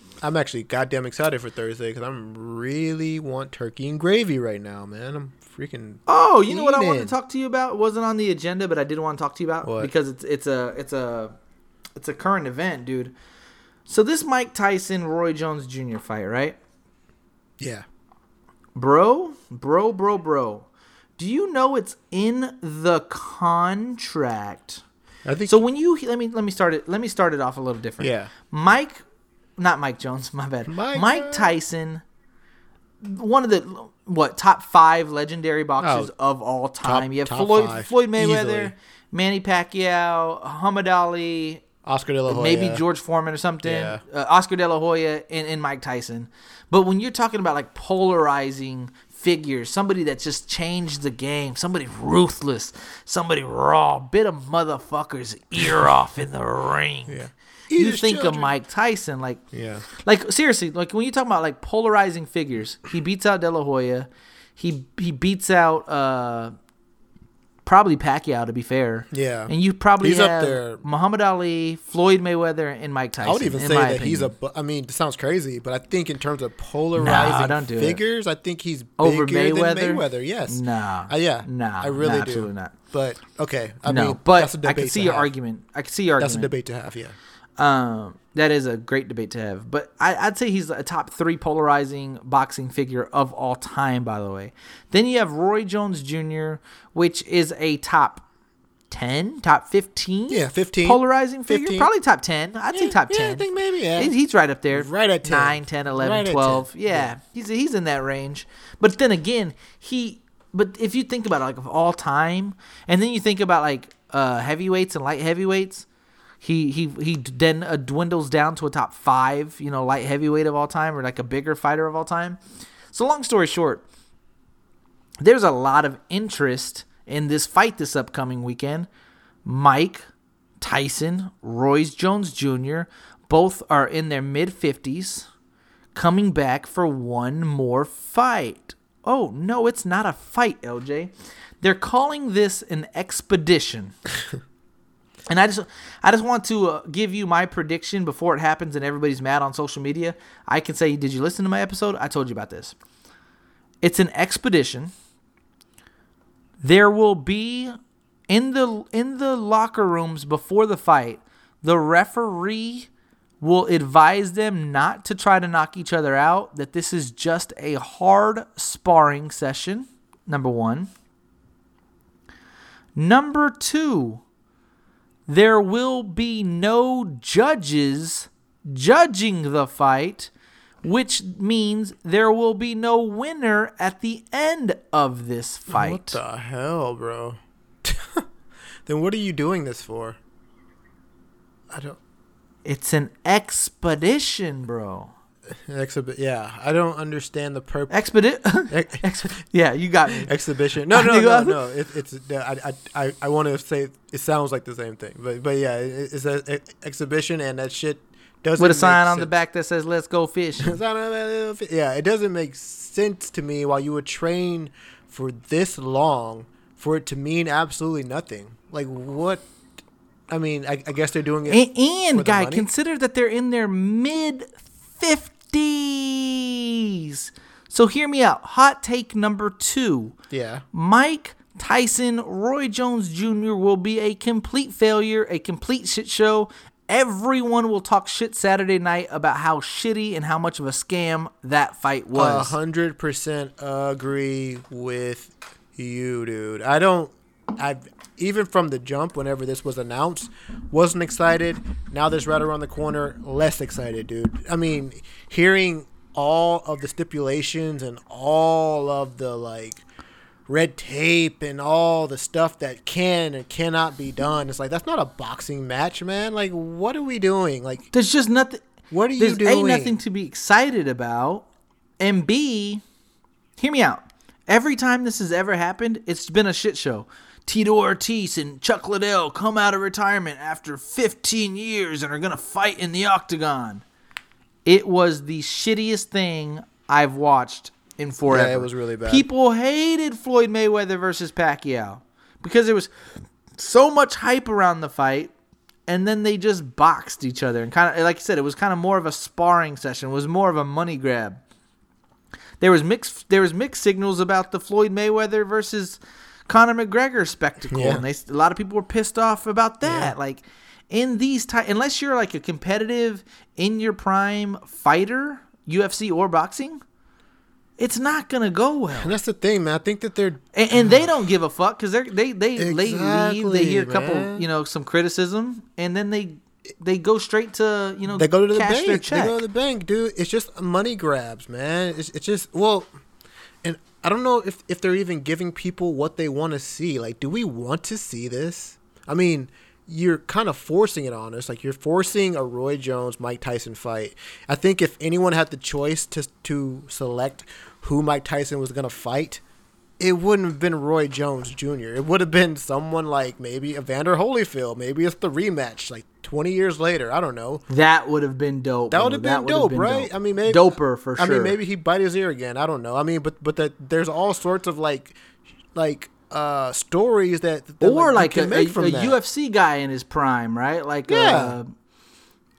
I'm actually goddamn excited for Thursday because I'm really want turkey and gravy right now, man. I'm freaking. Oh, you know what I wanted to talk to you about? It wasn't on the agenda, but I did want to talk to you about What? because it's it's a it's a it's a current event, dude. So this Mike Tyson Roy Jones Jr. fight, right? Yeah. Bro, bro, bro, bro. Do you know it's in the contract? I think So when you let me let me start it let me start it off a little different. Yeah. Mike, not Mike Jones, my bad. Mike Mike. Tyson, one of the what top five legendary boxers Oh, of all time. you have Floyd five, Floyd Mayweather, easily. Manny Pacquiao, Muhammad Ali, Oscar De La Hoya. maybe George Foreman or something, Yeah. uh, Oscar De La Hoya, and, and Mike Tyson. But when you're talking about like polarizing figures, somebody that just changed the game, somebody ruthless, somebody raw, bit a motherfucker's ear off in the ring. Yeah. You think of. Mike Tyson, like, Yeah. like seriously, like when you talk about like polarizing figures, he beats out De La Hoya, he he beats out uh probably Pacquiao to be fair. Yeah. and you probably He's up there. Muhammad Ali, Floyd Mayweather, and Mike Tyson. I would even say that opinion. he's a. I mean, it sounds crazy, but I think in terms of polarizing don't do it. figures, I think he's Over bigger Mayweather? than Mayweather. Yes. Nah. Uh, yeah. Nah, I really nah, do. absolutely not. But okay. I no, mean, but that's a I can see your have. argument. I can see your argument. That's a debate to have. Yeah. Um, that is a great debate to have. But I, I'd say he's a top three polarizing boxing figure of all time. By the way, then you have Roy Jones Jr., which is a top ten, top fifteen. Yeah, 15. polarizing figure. 15. Probably top ten. I'd say Yeah, top yeah, ten. I think maybe, yeah. He's, he's right up there. Right at 10. 9, 10, 11, Right 12. 10. Yeah, Yeah. he's he's in that range. But then again, he. But if you think about it, like of all time, and then you think about like uh, heavyweights and light heavyweights, he he he then uh, dwindles down to a top five, you know, light heavyweight of all time, or like a bigger fighter of all time. So long story short, there's a lot of interest in this fight this upcoming weekend. Mike Tyson, Roy Jones Jr. both are in their mid 50s, coming back for one more fight. Oh no, it's not a fight, LJ. They're calling this an expedition. And I just, I just want to uh, give you my prediction before it happens and everybody's mad on social media. I can say, did you listen to my episode? I told you about this. It's an expedition. There will be in the in the locker rooms before the fight, the referee will advise them not to try to knock each other out, that this is just a hard sparring session. Number one. Number two, there will be no judges judging the fight, which means there will be no winner at the end of this fight. What the hell, bro? then what are you doing this for? I don't. It's an expedition, bro. Exhibit. Yeah, I don't understand the purpose. Expedi- Ex- yeah, you got me. exhibition. No, no, no, no. It, it's. I, I, I, I want to say it sounds like the same thing, but, but yeah, it, it's an exhibition, and that shit doesn't. With a sign on the back that says "Let's go fishing." Sign on that little fi- yeah, it doesn't make sense to me why you would train for this long for it to mean absolutely nothing. Like what? I mean, I, I guess they're doing it. And, and guy, money? consider that they're in their mid fifties. So hear me out. Hot take number two. yeah, Mike Tyson, Roy Jones Jr. will be a complete failure, a complete shit show. Everyone will talk shit Saturday night about how shitty and how much of a scam that fight was. hundred percent agree with you, dude. I don't. I even from the jump, whenever this was announced, wasn't excited. Now this right around the corner, less excited, dude. I mean, hearing all of the stipulations and all of the like red tape and all the stuff that can and cannot be done. It's like that's not a boxing match, man. Like, what are we doing? Like, There's just nothing. What are you there's doing? A, nothing to be excited about, and B, hear me out. Every time this has ever happened, it's been a shit show. Tito Ortiz and Chuck Liddell come out of retirement after 15 years and are gonna fight in the octagon. It was the shittiest thing I've watched in forever. Yeah, it was really bad. People hated Floyd Mayweather versus Pacquiao because there was so much hype around the fight and then they just boxed each other and kind of like I said it was kind of more of a sparring session it was more of a money grab there was mixed there was mixed signals about the Floyd Mayweather versus Conor McGregor spectacle Yeah. and they a lot of people were pissed off about that like in these ti unless you're like a competitive in your prime fighter UFC or boxing it's not gonna go well and that's the thing, man. I think that they're and, and they don't give a fuck because they they they they leave. They hear a couple, man. you know, some criticism, and then they they go straight to you know They go to the bank. They go to the bank, dude. It's just money grabs, man. It's, it's just well, and I don't know if if they're even giving people what they want to see. Like, do we want to see this? I mean, you're kind of forcing it on us. Like, you're forcing a Roy Jones Mike Tyson fight. I think if anyone had the choice to to select who Mike Tyson was gonna fight. It wouldn't have been Roy Jones Jr. It would have been someone like maybe Evander Holyfield. Maybe it's the rematch, like 20 years later. I don't know. that would have been dope. That would have been dope, right? dope. I mean, maybe doper for sure. I mean, maybe he bite his ear again. I don't know. I mean, but but that there's all sorts of like like uh stories that, that or like, you a, a, from a. UFC guy in his prime, right? Like Yeah. uh,